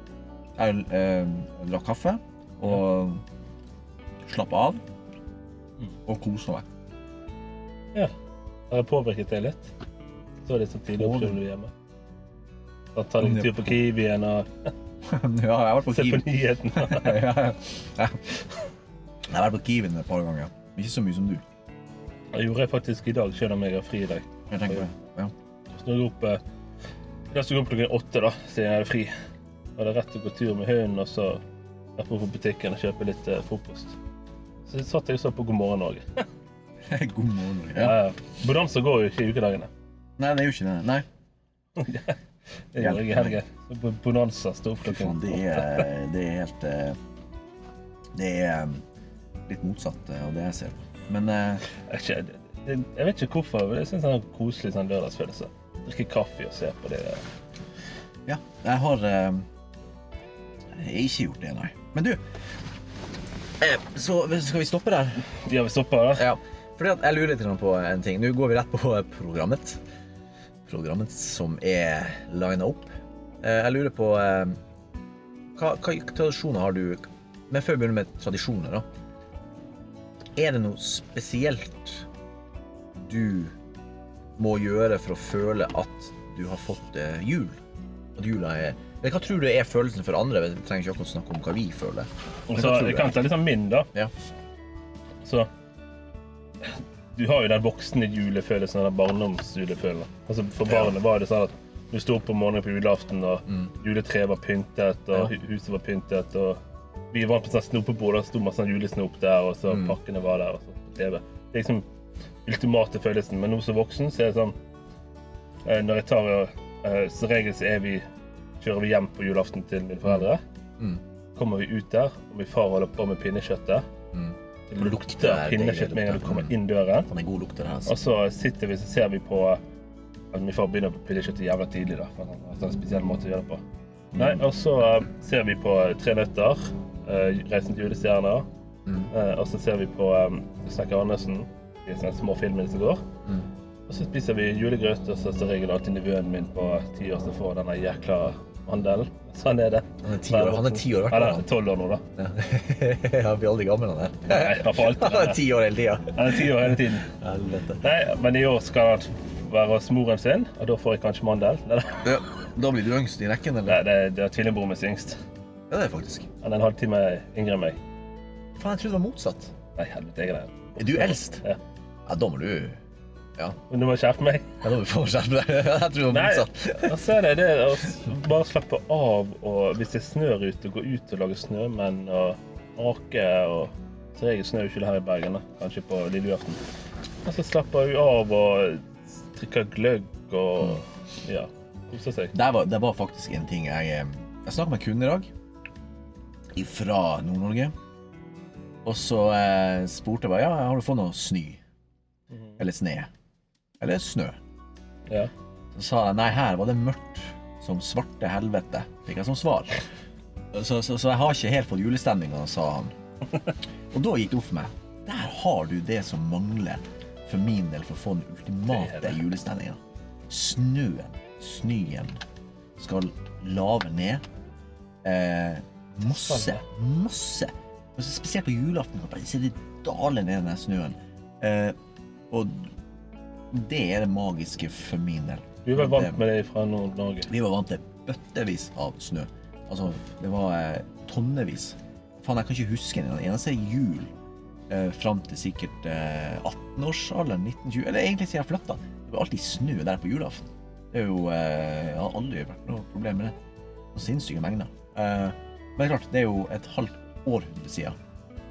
Jeg eh, drakk kaffe og slappa av og kosa meg. Ja. Har jeg påvirket deg litt? Så er det så tidlig opp når du er hjemme. Da tar du en tur på Kiwien og ja, jeg har vært på ser på Kiwi. nyhetene. Ja, ja. jeg har vært på Kiwien et par ganger. Men ikke så mye som du. Det gjorde jeg faktisk i dag, selv om jeg har fri i dag. Jeg tenker det. Ja. Så når jeg opp, eh, da sto jeg opp klokken åtte, da, siden jeg hadde fri. Jeg hadde rett til å gå tur med hunden og så rett på butikken og kjøpe litt eh, frokost. Så satt jeg og så på God morgen Norge. God morgen. Ja. Ja. ja. Bonanza går jo ikke i ukedagene. Nei, det er jo ikke det. Nei. Det gjør jeg i helgen. Så Bo- Bonanza sto opp Fy faen, klokken det er, det er helt eh, Det er eh, litt motsatt eh, av det jeg ser på. Men eh, Jeg vet ikke- det- jeg vet ikke hvorfor, men jeg syns det er en koselig sånn lørdagsfølelse. Drikke kaffe og se på det. ja, jeg har eh, jeg har ikke gjort det, nei. Men du eh, Så skal vi stoppe der? Ja, vi stopper der. Ja. Fordi at jeg lurer litt grann på en ting. Nå går vi rett på programmet. Programmet som er lina opp. Eh, Jeg lurer på eh, hva, hva tradisjoner har du Men før vi begynner med tradisjoner, da. Er det noe spesielt du må gjøre for å føle at du har fått eh, jul? At jula er Eller hva tror du er følelsen for andre? Vi trenger ikke akkurat snakke om hva vi føler. Og Men så hva tror jeg du? kan ta litt sånn min, da. Ja. Så Du har jo den voksne julefølelsen og den barndomsjulefølelsen. Altså, for Ja. Mm. barnet var det sånn at du sto opp om morgenen på julaften, og juletreet var pyntet, og Ja. hu- huset var pyntet, og vi var på sånn snopebord, og det sto masse sånn julesnop der, og så Mm. pakkene var der, og så på TV. Det er liksom ultimate følelsen. Men nå som voksen, så er det sånn eh, Når jeg tar eh, Som regel så er vi Kjører vi hjem på julaften til mine foreldre. Mm. Kommer vi ut der, og min far holder på med pinnekjøttet. Mm. Det Lukter lukter pinnekjøtt med en gang du kommer Mm. inn døren. Han er god lukter her. altså. Og så sitter vi så ser vi på at Min far begynner på pinnekjøttet jævla tidlig. da, for han har en spesiell måte å gjøre det på. Mm. Nei, Og så eh, ser vi på Tre nøtter, eh, Reisen til julestjerner. Mm. eh, Og så ser vi på um, Snekker Andersen, de sånne små filmene som går. Mm. Og så spiser vi julegrøt, og så er som regel alltid nevøen min på ti år som får denne jækla mandelen. Sånn er det. Han er ti år, han er ti år i hvert fall, han. Tolv år nå, da. Ja. Han blir aldri gammel, han Nei, der. han får alltid Han er være- ti år hele tida. han er ti år hele tiden. Helvete. Nei, men i år skal han være hos moren sin, og da får jeg kanskje mandel. Nei, da. Ja, Da blir du yngst i rekken, Nei, eller? det, det er tvillingbroren min som er yngst. Ja, det er faktisk. Han er en halvtime yngre enn meg. Faen, jeg trodde det var motsatt. Nei, helvete, jeg er det. Er du eldst? Ja. Ja, da må du Ja, Men du må skjerpe meg. ja da må du få skjerpe deg. Jeg trodde det var Nei, motsatt. og så er det det å s- bare slappe av og hvis det snør ute, gå ut og lage snømenn og ake og Så regel snør jo ikke det her i Bergen, da. Kanskje på lille julaften. Og så slapper hun av og s- drikker gløgg og ja, koser seg. Det var, det var faktisk en ting jeg eh, Jeg snakket med en kunde i dag fra Nord-Norge. Og så eh, spurte jeg bare ja, har du fått noe snø. Eller sne. Eller snø. Ja. Så sa jeg nei, her var det mørkt som svarte helvete, fikk jeg som svar. Så, så, så jeg har ikke helt fått julestemninga, sa han. Og da gikk det opp for meg. Der har du det som mangler for min del for å få den Det er ultimate det. julestemninga. Snøen, snøen, skal lave ned. Eh, masse, masse. Og så spesielt på julaften, kan du bare se det daler ned den der snøen. Eh, og det er det magiske for min del. Du er vel vant med det fra Nord-Norge? Vi var vant til bøttevis av snø. Altså, det var eh, tonnevis. Faen, jeg kan ikke huske en eneste jul eh, fram til sikkert eh, 18-årsalderen, 1920, eller egentlig siden jeg flytta. Det var alltid snø der på julaften. Det er jo eh, Jeg har aldri vært noe problem med det. Noen sinnssyke mengder. Eh, men det er klart, det er jo et halvt århundre siden.